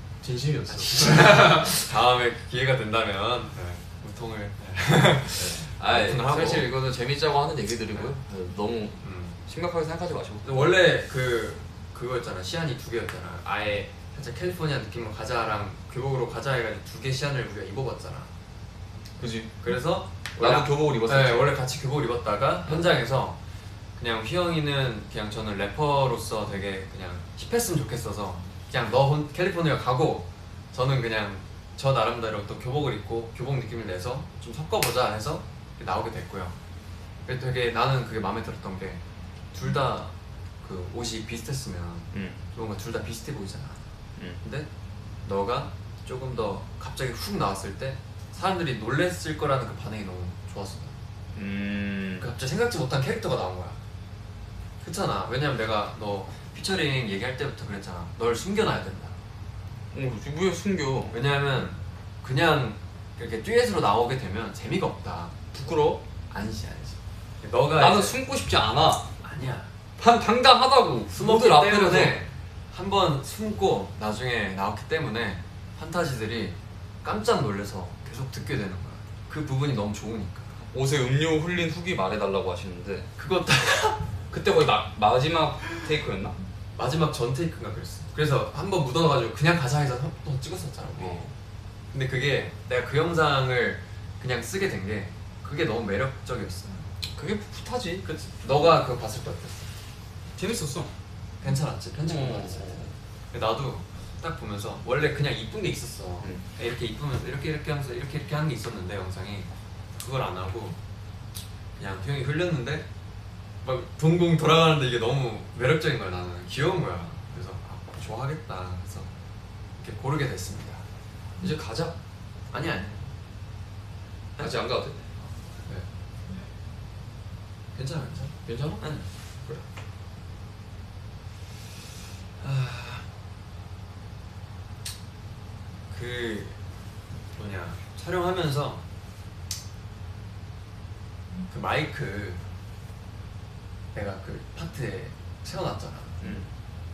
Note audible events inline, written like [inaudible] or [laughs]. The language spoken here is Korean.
진심이었어. [laughs] 다음에 기회가 된다면 우통을 아, 오픈을 하고. 사실 이거는 재밌자고 하는 얘기들이고요. 네, 너무 음. 심각하게 생각하지 마시고. 원래 그 그거였잖아 시안이 두 개였잖아 아예 살짝 캘리포니아 느낌으로 가자랑 교복으로 가자 해가지고 두 개 시안을 우리가 입어봤잖아 그지. 그래서 나도 교복을 입었었지. 네, 원래 같이 교복을 입었다가 현장에서 그냥 휘영이는 그냥 저는 래퍼로서 되게 그냥 힙했으면 좋겠어서 그냥 너 혼, 캘리포니아 가고 저는 그냥 저 나름대로 또 교복을 입고 교복 느낌을 내서 좀 섞어보자 해서 나오게 됐고요. 되게 나는 그게 마음에 들었던 게 둘 다 그 옷이 비슷했으면 응. 뭔가 둘 다 비슷해 보이잖아. 응. 근데 너가 조금 더 갑자기 훅 나왔을 때 사람들이 놀랬을 거라는 그 반응이 너무 좋았어. 음. 그 갑자기 생각지 못한 캐릭터가 나온 거야. 그렇잖아. 왜냐면 내가 너 피처링 얘기할 때부터 그랬잖아. 널 숨겨놔야 된다. 어, 왜 숨겨? 왜냐하면 그냥 이렇게 듀엣으로 나오게 되면 재미가 없다. 부끄러워? 아니지 아니지. 너가 나는 이제- 숨고 싶지 않아. 아니야. 당, 당당하다고. 숨었기 모두 앞에서. 때문에 한 번 숨고 나중에 나왔기 때문에 판타지들이 깜짝 놀래서 계속 듣게 되는 거야. 그 부분이 너무 좋으니까. 옷에 음료 흘린 후기 말해달라고 하시는데 그것도 [laughs] 그때 거의 마, 마지막 테이크였나? 마지막 전 테이크인가 그랬어. 그래서 한 번 묻어가지고 그냥 가자 해서 한번 찍었었잖아. 우리. 어. 근데 그게 내가 그 영상을 그냥 쓰게 된 게 그게 너무 매력적이었어. 그게 풋풋하지. 그치? 너가 그거 봤을 때 어땠어? 재밌었어. 괜찮았지? 편집본 어. 받았을 때. 근데 나도 딱 보면서 원래 그냥 이쁜 게 있었어. 응. 이렇게 이쁘면서 이렇게 이렇게 하면서 이렇게 이렇게 하는 게 있었는데 영상이 그걸 안 하고 그냥 형이 흘렸는데 막 동공 돌아가는데 이게 너무 매력적인 거야 나는 귀여운 거야. 그래서 아, 좋아하겠다. 그래서 이렇게 고르게 됐습니다. 이제 가자. 아니 아니. 아직 안 가도 돼. 네. 괜찮아 괜찮아. 괜찮아? 아니. 그래. 그 뭐냐 촬영하면서 그 마이크 내가 그 파트에 세워놨잖아. 응.